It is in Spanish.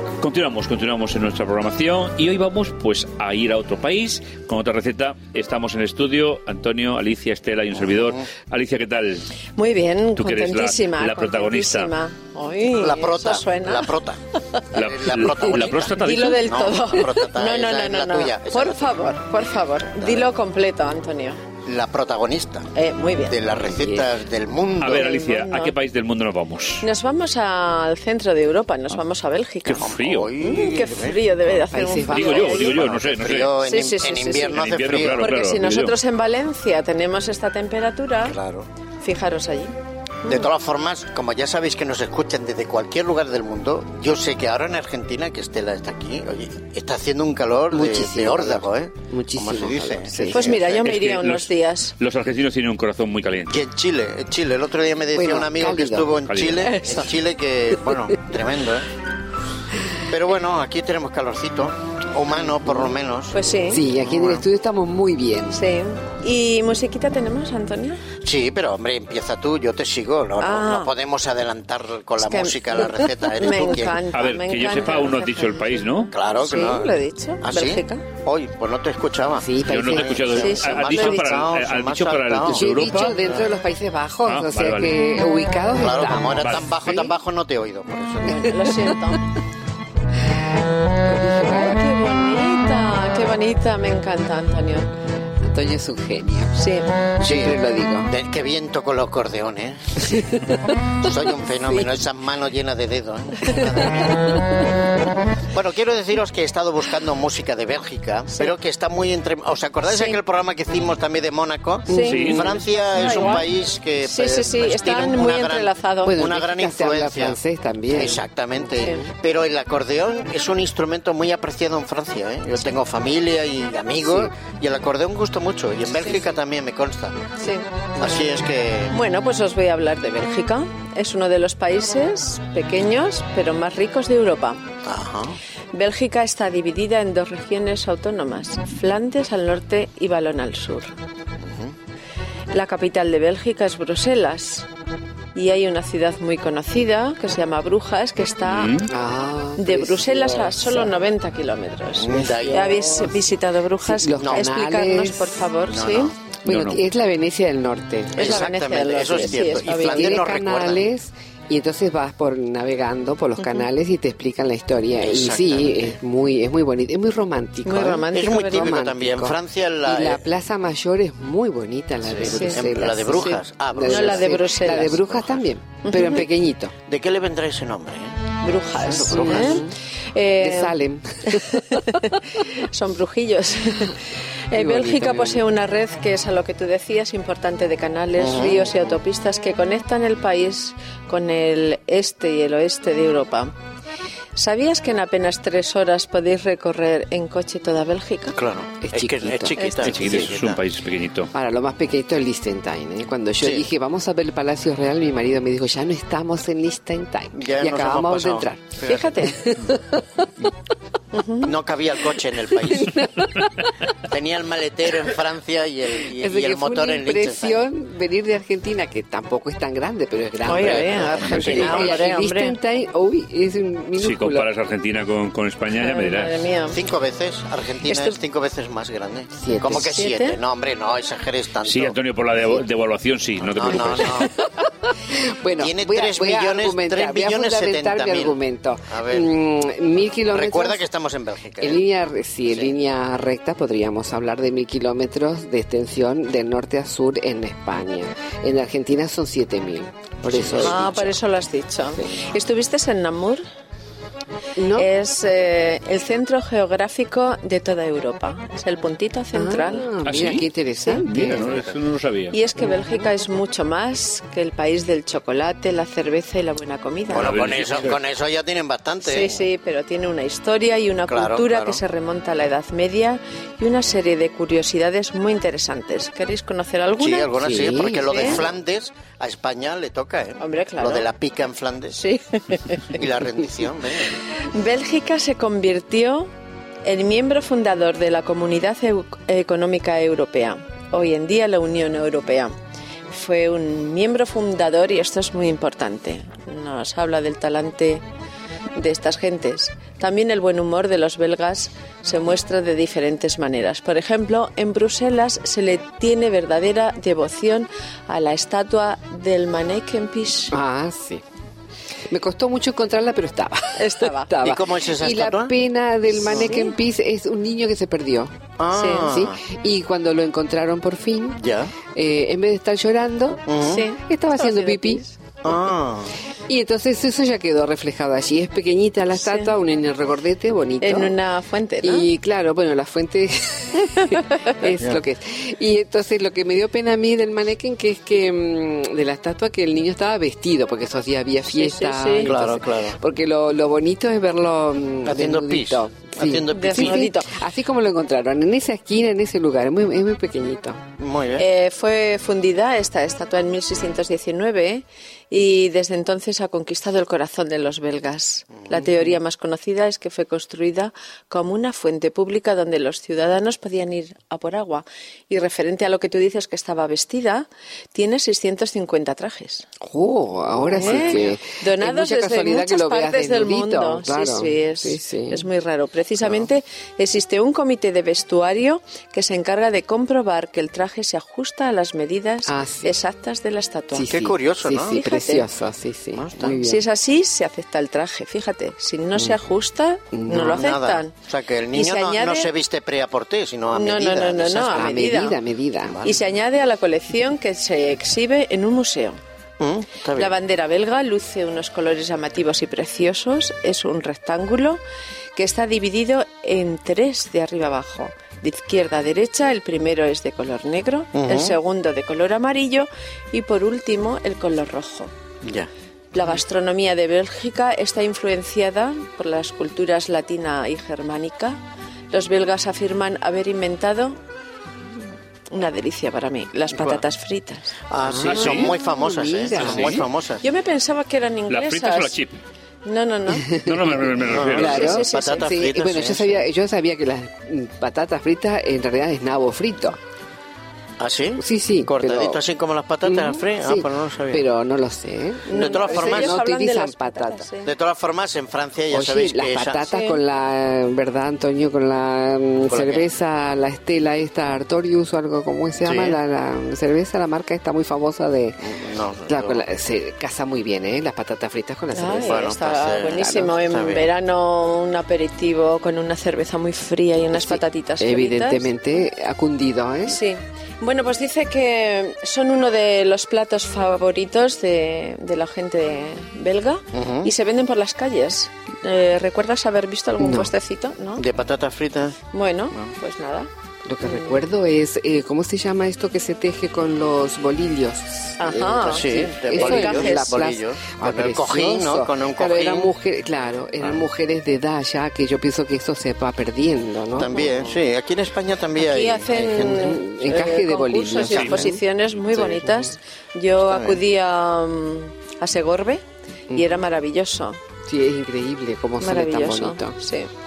Continuamos, continuamos en nuestra programación y hoy vamos pues a ir a otro país con otra receta. Estamos en el estudio, Antonio, Alicia, Estela y un servidor. Alicia, ¿qué tal? Muy bien, Tú que eres la- contentísima. la protagonista. contentísima. Ay, La prota. eso suena. La prota. Eh, La- La protagonista. la próstata, Dilo dices? del No, todo. la próstata, no, no, esa no, es no. la no. tuya, esa por es la favor, por favor, dilo completo, Antonio. La protagonista Eh, muy bien. de las recetas del mundo. A ver, del Alicia, mundo. ¿a qué país del mundo nos vamos? Nos vamos al centro de Europa, nos vamos a Bélgica. Qué frío. Mm, qué frío debe de hacer un Países frío. Digo yo, digo yo, no sé, no sé. Frío, en, Sí, sí, sí, en sí, sí. invierno En hace invierno, frío. claro. Porque si digo yo. nosotros en Valencia tenemos esta temperatura, Claro. fijaros allí. De todas formas, como ya sabéis que nos escuchan desde cualquier lugar del mundo, yo sé que ahora en Argentina, que Estela está aquí, oye, está haciendo un calor de, Muchísimo de órdago, ¿eh? Muchísimo Como se dice. calor, sí. Pues mira, yo me Es que iría unos los- días. Los argentinos tienen un corazón muy caliente. Y en Chile, en Chile, el otro día me decía Bueno, un amigo que cálido. estuvo en Cálido. Chile, en Chile que, bueno, tremendo, ¿eh? Pero bueno, aquí tenemos calorcito, humano por lo menos. Pues sí. Sí, aquí en el estudio estamos muy bien. Sí. ¿Y musiquita tenemos, Antonio? Sí, pero hombre, empieza tú, yo te sigo, no, no- Ah. no podemos adelantar con la Es que- música la receta, eres me tú quien- encanta. A ver, me que yo encanta sepa, aún no has Bélgica. dicho el país, ¿no? Claro que Sí, no. lo he dicho, ¿Ah, sí? Bélgica. Hoy, pues no te escuchaba. Yo Sí, no te he países- escuchado. Sí, Ha- sí, ha más dicho saltado, para el, son ha- has más dicho para el saltados. Yo he Europa. dicho dentro de los Países Bajos, Ah, o sea vale, vale. que ubicados Claro, estamos. como era Vale. tan bajo, tan bajo, no te he oído. Por eso. Bueno, lo siento. Ay, qué bonita, qué bonita, me encanta, Antonio. Antonio es un genio. Sí. Sí, Siempre lo digo. De- qué bien toco los cordeones. Soy un fenómeno, esas manos llenas de dedos. ¿eh? bueno, quiero deciros que he estado buscando música de Bélgica, pero que está muy entre... ¿Os acordáis Sí. de aquel programa que hicimos también de Mónaco? Sí. Sí. Francia es un igual. país que... Sí, sí, sí, pues, están tiene una muy gran- entrelazados. Bueno, una en gran Bélgica se habla influencia. francés también. Exactamente. Sí. Pero el acordeón es un instrumento muy apreciado en Francia. ¿eh? Yo tengo familia y amigos y el acordeón gusta mucho. Y en Bélgica también me consta. Sí. Así es que... Bueno, pues os voy a hablar de Bélgica. Es uno de los países pequeños, pero más ricos de Europa. Ajá. Bélgica está dividida en dos regiones autónomas, Flandes al norte y Valón al sur. La capital de Bélgica es Bruselas y hay una ciudad muy conocida que se llama Brujas, que está Ah, de Bruselas a preciosa. solo 90 kilómetros. Da igual. ¿Ya habéis visitado Brujas? Sí, los Explicarnos, canales. por favor, No, ¿sí? no. Bueno, No, no. es la Venecia del Norte. Es la Exactamente, Venecia del Norte, eso es sí, cierto. está y bien. Flandes Tiene nos recuerda. canales y entonces vas por navegando por los canales y te explican la historia. Y sí, Exactamente. es muy, es muy bonito, es muy romántico. Muy ¿eh? romántico, Es muy ¿verdad? típico Romántico. también. En Francia la, y la eh, Plaza Mayor es muy bonita, la de Sí, Bruselas. sí. La de Brujas. Ah, Bruselas. No, la de sí. Bruselas. La de Brujas también, pero en pequeñito. ¿De qué le vendrá ese nombre? eh? Brujas. Son brujas. ¿eh? de Eh, Salem. son brujillos. Eh, bonito, Bélgica muy posee una red que es a lo que tú decías, importante de canales, ríos y autopistas que conectan el país con el este y el oeste de Europa. ¿Sabías que en apenas tres horas podéis recorrer en coche toda Bélgica? Claro. Es que es chiquito. chiquita. Es Es chiquitito, es un país pequeñito. Para lo más pequeñito es Liechtenstein. ¿eh? Cuando yo Sí. dije, vamos a ver el Palacio Real, mi marido me dijo, ya no estamos en Liechtenstein. Ya y nos hemos acabamos de pasado. entrar. Fíjate, No cabía el coche en el país. Tenía el maletero en Francia y el, y- Es y de el que fue motor una en Liechtenstein. impresión venir de Argentina, que tampoco es tan grande, pero es grande. Oye, oye, Y- Argentina, y hombre, hombre. eh, Liechtenstein, uy, es un Si minúsculo. comparas Argentina con, con España, ya me madre dirás. mía. Cinco veces. Argentina Esto- es cinco veces más grande. Siete. ¿Cómo que siete? ¿Siete? No, hombre, no exageres tanto. Sí, Antonio, por la devo- devaluación sí, no te No, no, preocupes. no. Bueno, Tiene voy a- tres voy a millones- argumentar, tres voy a millones fundamentar setenta mi mil. argumento. A ver. Mm, mil kilómetros. Recuerda que estamos en Bélgica. ¿eh? En línea, re- sí, en Sí. línea recta podríamos hablar de mil kilómetros de extensión del norte a sur en España. En Argentina son siete mil. Por eso. Ah, por eso lo has dicho. ¿Estuviste en Namur? ¿No? Es eh, el centro geográfico de toda Europa. Es el puntito central. Ah, ¿Ah, mira, sí? qué interesante. Mira, no, eso no lo sabía. Y es que Bélgica es mucho más que el país del chocolate, la cerveza y la buena comida. Bueno, A ver, con sí, eso, sí. con eso ya tienen bastante. Sí, ¿eh? sí, pero tiene una historia y una Claro, cultura claro. que se remonta a la Edad Media y una serie de curiosidades muy interesantes. ¿Queréis conocer alguna? Sí, algunas sí, Sí. porque lo de Sí. Flandes a España le toca, ¿eh? Hombre, claro. Lo de la pica en Flandes Sí. y la rendición, ¿eh? venga. Bélgica se convirtió en miembro fundador de la Comunidad Eu- Económica Europea, hoy en día la Unión Europea. Fue un miembro fundador y esto es muy importante. Nos habla del talante de estas gentes. También el buen humor de los belgas se muestra de diferentes maneras. Por ejemplo, en Bruselas se le tiene verdadera devoción a la estatua del Mannequinpis. Ah, sí. Me costó mucho encontrarla, pero estaba. Estaba. Estaba. ¿Y cómo es esa Y la estatua? pena del mannequin Sí. Peace es un niño que se perdió. Ah, ¿sí? Y cuando lo encontraron por fin, Ya. eh, en vez de estar llorando, Ujú. Sí. Estaba haciendo pipí. pis. Ah. y entonces eso ya quedó reflejado allí. Es pequeñita la Sí. estatua, un en el regordete bonito. En una fuente, ¿no? Y claro, bueno, la fuente es lo que es. Y entonces lo que me dio pena a mí del mannequin, que es que mm, de la estatua que el niño estaba vestido, porque esos días había Sí, sí, fiesta. sí. entonces- Claro, claro. Porque lo, lo bonito es verlo mm, Haciendo pis. desnudito. Sí. Haciendo pis. Sí, sí. Desnudito. Así como lo encontraron, en esa esquina, en ese lugar, es muy, es muy pequeñito. Muy bien. Eh, fue fundida esta estatua en 1619 y desde entonces ha conquistado el corazón de los belgas. La teoría más conocida es que fue construida como una fuente pública donde los ciudadanos podían ir a por agua. Y referente a lo que tú dices que estaba vestida, tiene 650 trajes. ¡Oh! Ahora sí ¿eh? que. es Donados mucha desde casualidad muchas que lo veas partes del desnudito, mundo. claro. Sí, sí, es, Sí, sí. es muy raro. Precisamente existe un comité de vestuario que se encarga de comprobar que el traje se ajusta a las medidas Ah, sí. exactas de la estatua. Sí, Qué sí, curioso, sí, ¿no? Sí, Fíjate. precioso, sí, sí. Ah, está. Muy bien. Mm. Si es así, se acepta el traje. Fíjate, si no se ajusta, no, lo Nada. aceptan. O sea, que el Y niño se no, añade- no se viste pre-aporté, sino a No, no, medida. no, no, no, Esas- a a medida. medida, a medida. Y se añade a la colección que se exhibe en un museo. Mm, está La bien. bandera belga luce unos colores llamativos y preciosos. Es un rectángulo que está dividido en tres de arriba abajo. De izquierda a derecha, el primero es de color negro, Ujú. el segundo de color amarillo y por último el color rojo. Ya. La gastronomía de Bélgica está influenciada por las culturas latina y germánica. Los belgas afirman haber inventado una delicia para mí, las patatas fritas. Ah, sí, son muy famosas, ¿eh? mira. Son ¿Sí? muy famosas. Yo me pensaba que eran inglesas. ¿Las fritas o la chip? No, no, no. No, no, me, me- me refiero. Claro, Sí, sí, sí, patatas Sí, fritas. y bueno, sí, yo sí. sabía, yo sabía que las mm, patatas fritas en realidad es nabo frito. ¿Ah, sí? Sí, sí, Cortadito pero- así como las patatas Ujú, fritas. Ah, sí, pero no lo sabía. Pero no lo sé. ¿eh? de todas Ellos formas, no hablan de utilizan las patatas, patatas. sí. De todas formas, en Francia ya Oye, sabéis las que esa- patatas Sí. con la, ¿verdad, Antonio? Con la mm, ¿Con la cerveza, la, estela esta, Artorius o algo como se Sí. llama, la, la cerveza, la marca está muy famosa de... No, La- no. con la- se casa muy bien, ¿eh? Las patatas fritas con la Ay, cerveza. Bueno, está pues, eh, buenísimo. claro, está en bien. verano un aperitivo con una cerveza muy fría y unas Sí, patatitas fritas. Evidentemente, ha cundido, ¿eh? Sí. Bueno, pues dice que son uno de los platos favoritos de, de la gente belga y se venden por las calles. Eh, ¿Recuerdas haber visto algún No. puestecito? ¿No? De patatas fritas. Bueno, pues nada. Lo que recuerdo es, eh, ¿cómo se llama esto que se teje con los bolillos? Eh, Ajá. Ah, Eh, pues sí, sí. de Eso bolillos. encajes. la- bolillos. Ah, Con el precioso. cojín, ¿no? Con un Claro, eran cojín. Ah. mujer- claro, eran mujeres de edad ya, que yo pienso que eso se va perdiendo, ¿no? También, sí. Aquí en España también Y hay. hay gente- hacen eh, gente- Encaje de concursos bolillos, y sí. exposiciones muy bonitas. Yo Está bien. acudí a, mm, a Segorbe y era maravilloso. Sí, es increíble cómo sale Mm. tan Maravilloso. bonito. Sí.